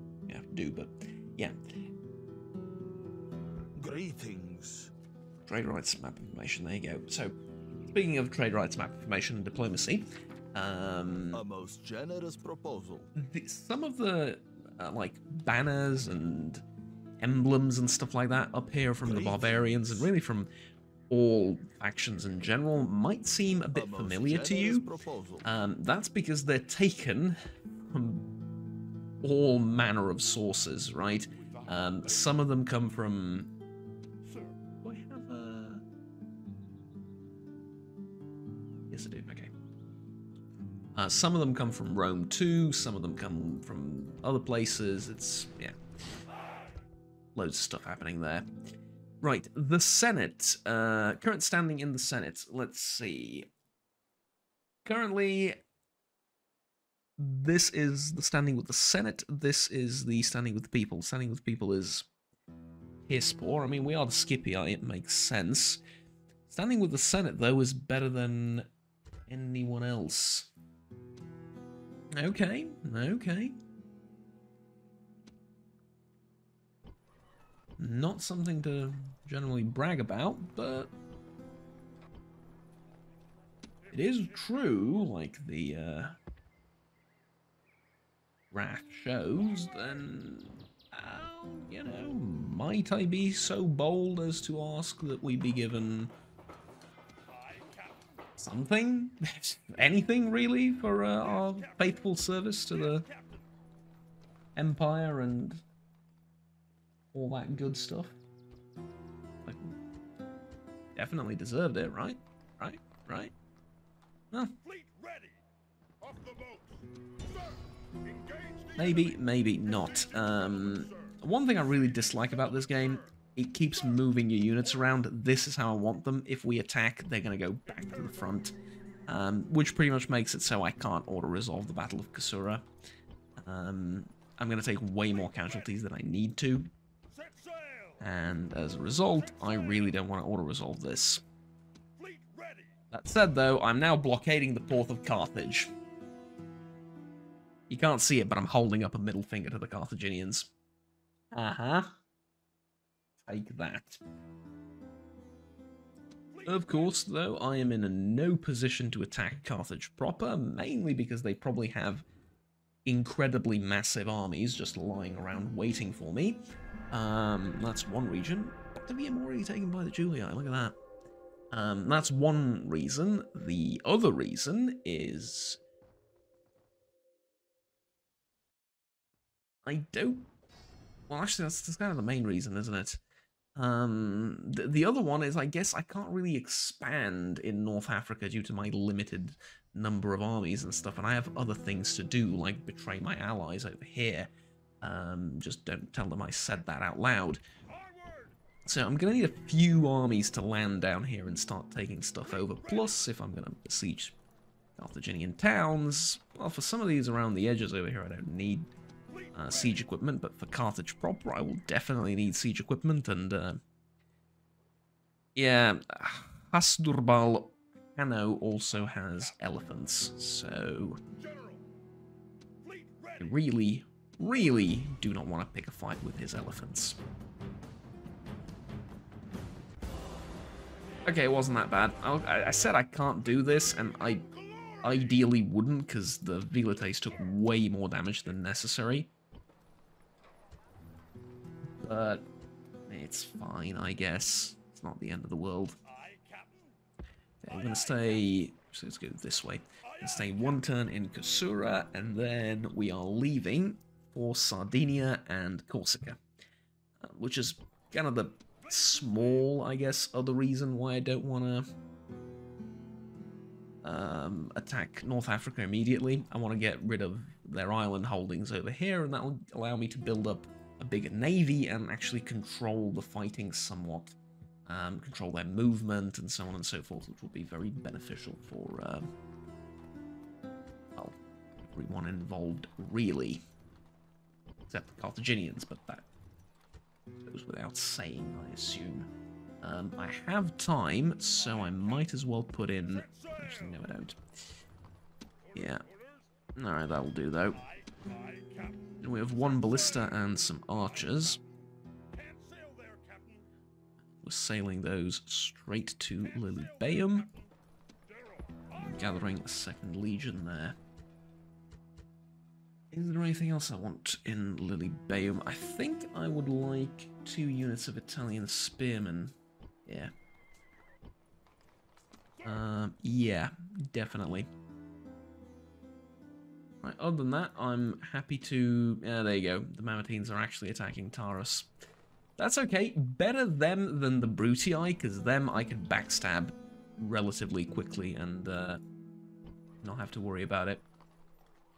yeah, do, but yeah, Greetings. trade rights map information. There you go. So, speaking of trade rights map information and diplomacy, um, A most generous proposal. the, some of the uh, like banners and emblems and stuff like that up here from the barbarians and really from all factions in general might seem a bit A familiar to you. Um, that's because they're taken all manner of sources, right? Um, some of them come from. Do I have a? Yes, I do. Okay. Uh, some of them come from Rome too. Some of them come from other places. It's yeah, loads of stuff happening there. Right, the Senate. Uh, current standing in the Senate. Let's see. Currently, this is the standing with the Senate. This is the standing with the people. Standing with the people is piss poor. I mean, we are the Scipii. It makes sense. Standing with the Senate, though, is better than anyone else. Okay, okay. Not something to generally brag about, but it is true, like the uh, graph shows, then, uh, you know, might I be so bold as to ask that we be given something? Anything, really, for uh, our faithful service to the Empire and all that good stuff? Like, definitely deserved it, right? Right? Right? Well, Fleet ready. Off the boat. Sir, maybe, maybe not. Um, one thing I really dislike about this game, it keeps moving your units around. This is how I want them. If we attack, they're going to go back to the front, um, which pretty much makes it so I can't auto-resolve the Battle of Kasura. Um, I'm going to take way more casualties than I need to, and as a result, I really don't want to auto-resolve this. That said, though, I'm now blockading the port of Carthage. You can't see it, but I'm holding up a middle finger to the Carthaginians. Uh-huh. Take that. Of course, though, I am in a no position to attack Carthage proper, mainly because they probably have incredibly massive armies just lying around waiting for me. Um, that's one region. Octavium already taken by the Julii, look at that. Um, that's one reason. The other reason is I don't. Well, actually, that's, that's kind of the main reason, isn't it? Um, the, the other one is I guess I can't really expand in North Africa due to my limited number of armies and stuff, and I have other things to do, like betray my allies over here. Um, just don't tell them I said that out loud. So I'm going to need a few armies to land down here and start taking stuff over. Plus, if I'm going to besiege Carthaginian towns, well, for some of these around the edges over here, I don't need uh, siege equipment, but for Carthage proper, I will definitely need siege equipment. And uh, yeah, Hasdrubal Hanno also has elephants, so I really, really do not want to pick a fight with his elephants. Okay, it wasn't that bad. I, I- I said I can't do this, and I ideally wouldn't, because the Velites took way more damage than necessary. But it's fine, I guess. It's not the end of the world. We're gonna stay. So let's go this way. We're stay one turn in Kasura, and then we are leaving for Sardinia and Corsica, uh, which is kind of the small, I guess, other reason why I don't want to um, attack North Africa immediately. I want to get rid of their island holdings over here, and that will allow me to build up a bigger navy and actually control the fighting somewhat um, control their movement and so on and so forth, which will be very beneficial for um, well everyone involved, really, except the Carthaginians. But that goes without saying, I assume. Um, I have time, so I might as well put in. Actually, no, I don't. Yeah. All right, that'll do though. Aye, We have one ballista and some archers. We're sailing those straight to Lilybaeum. Gathering a second legion there. Is there anything else I want in Lilybaeum? I think I would like two units of Italian spearmen. Yeah. Um, yeah, definitely. Right, other than that, I'm happy to... Yeah, there you go. The Mamertines are actually attacking Taurus. That's okay. Better them than the Brutii, because them I can backstab relatively quickly and uh, not have to worry about it.